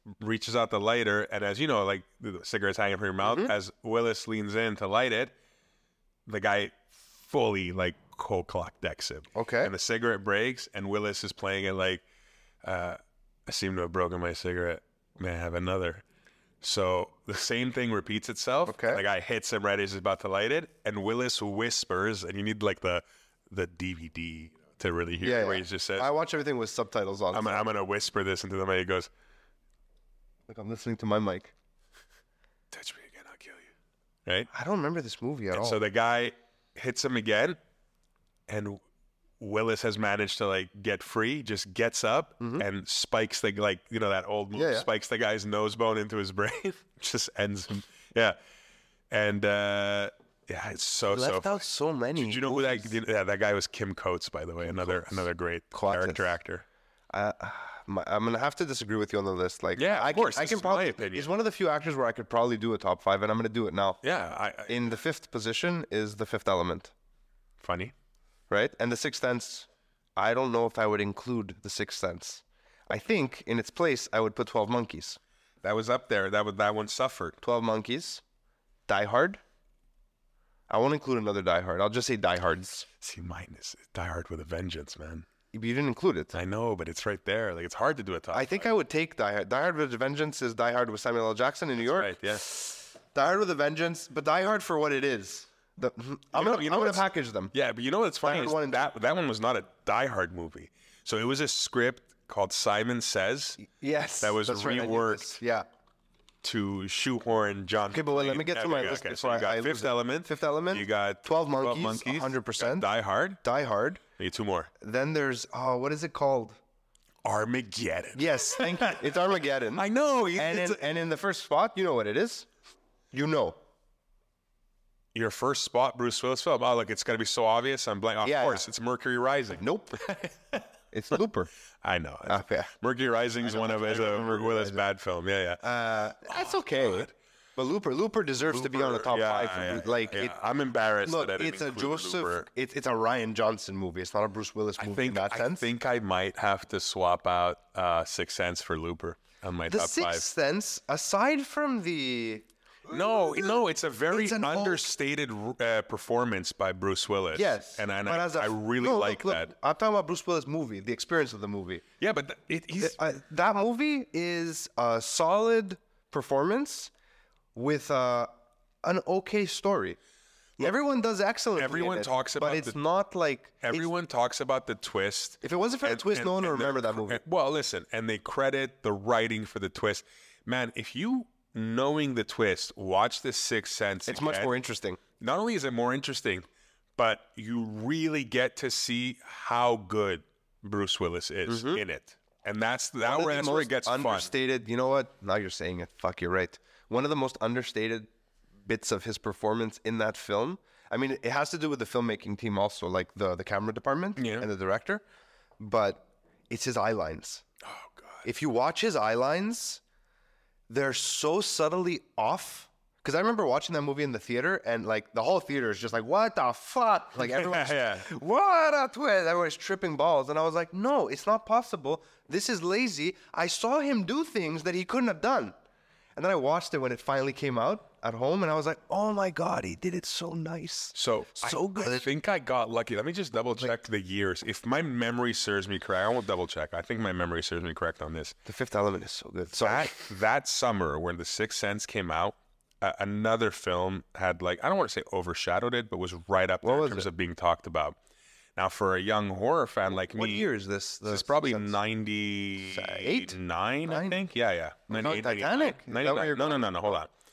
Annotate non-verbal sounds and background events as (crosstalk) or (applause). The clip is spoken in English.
reaches out the lighter, and as you know, like the the cigarette's hanging from your mouth, Mm-hmm. as Willis leans in to light it, the guy fully like cold clock decks him. Okay. And the cigarette breaks, and Willis is playing it like, uh, I seem to have broken my cigarette. May I have another? So the same thing repeats itself. Okay. The guy hits him right as he's about to light it, and Willis whispers, and you need like the the DVD to really hear Yeah, where yeah. he just says, I watch everything with subtitles on. I'm, I'm gonna whisper this into the mic. He goes, Like I'm listening to my mic. "Touch me again, I'll kill you." Right. I don't remember this movie at all. So the guy hits him again, and Willis has managed to like get free. Just gets up and spikes the like you know that old move, Yeah, yeah. spikes the guy's nose bone into his (laughs) brain. just ends him. Yeah. And uh yeah, it's so so. left out so many. Do you know who that? Yeah, that guy was Kim Coates, by the way. Another another great Coates. character actor. I- my, I'm gonna have to disagree with you on the list. Like, Yeah, of I course, Can, I this can is probably. my opinion. He's one of the few actors where I could probably do a top five, and I'm gonna do it now. Yeah, I, I In the fifth position is The Fifth Element, funny. right? And The Sixth Sense. I don't know if I would include The Sixth Sense. I think in its place I would put Twelve Monkeys. That was up there. That was that one suffered. Twelve Monkeys, Die Hard. I won't include another Die Hard. I'll just say Die Hards. See, mine is Die Hard with a Vengeance, man. You didn't include it. I know, but it's right there. Like it's hard to do a top. I think I would take Die Hard. Die Hard with a Vengeance is Die Hard with Samuel L. Jackson in New York. right. Yeah. Die Hard with a Vengeance, but Die Hard for what it is. The- I'm know- gonna, you know I'm gonna what's- package them. Yeah, but you know what's funny? Hard is one and- that that one was not a Die Hard movie. So it was a script called Simon Says Yes, That was that's right, I did reworked. this. yeah. to shoehorn John. Okay, but wait, let me get to my list Okay, before so I- you got I lose Fifth it. Element. Fifth Element, You got 12 Monkeys, you got 100%. Die Hard. Die Hard. You got two more. Then there's oh, what is it called? Uh, Armageddon. Yes, thank (laughs) you. It's Armageddon. I know. you- and it's in, a- and in the first spot, you know what it is. You know. your first spot, Bruce Willis film. Oh, look, it's gonna be so obvious. I'm blank. Of Yeah, course, yeah. it's Mercury Rising. Nope. (laughs) it's (laughs) Looper. Ah, I know. Okay. Mercury Rising is one of is a Willis bad film. Yeah, yeah. Uh, that's okay. But Looper, Looper deserves to be on the top Yeah, five. yeah, yeah, like yeah. it, I'm embarrassed. look, that I didn't it's a include Joseph. Looper. It's it's a Ryan Johnson movie. It's not a Bruce Willis movie I think in that I sense. think I might have to swap out uh, Sixth Sense for Looper on my The top Sixth Sense, aside from the five. No, no, it's a very It's an old- understated uh, performance by Bruce Willis. yes, and, and but I, as a- I really No, look, like look, that. I'm talking about Bruce Willis movie, the experience of the movie. Yeah, but th- it, he's Uh, that movie is a solid performance with uh, an okay story. everyone does excellent. everyone talks but about it's the- not like it's- everyone talks about the twist. If it wasn't for the twist, no one would they remember that cre- movie. Well, listen, and they credit the writing for the twist. Man, if you knowing the twist, watch the Sixth Sense. It's much again, more interesting. not only is it more interesting, but you really get to see how good Bruce Willis is in it, and that's that Mm-hmm. One where, of the that's where most it gets fun. understated. You know what? Now you're saying it. Fuck, you're right. One of the most understated bits of his performance in that film. I mean, it has to do with the filmmaking team also, like the the camera department Yeah. and the director. But it's his eye lines. Oh god, If you watch his eye lines, they're so subtly off. Because I remember watching that movie in the theater, and like the whole theater is just like, "What the fuck!" Like everyone's, (laughs) Yeah. "What a twist!" Everyone's tripping balls, and I was like, "No, it's not possible. This is lazy. I saw him do things that he couldn't have done." And then I watched it when it finally came out at home, and I was like, "Oh my god, he did it so nice." so So I, good. I think I got lucky. Let me just double check the years. If my memory serves me correct, I won't double check. I think my memory serves me correct on this. The Fifth Element is so good. So That that summer when The Sixth Sense came out, uh, another film had like I don't want to say overshadowed it, but was right up there in was terms of being talked about. Now, for a young horror fan like What me, year is this? This is probably ninety-nine, I Nine? Oh, think. Yeah, yeah. no, 98, Titanic. Is that what 99. you're No, no, no, no. Hold on.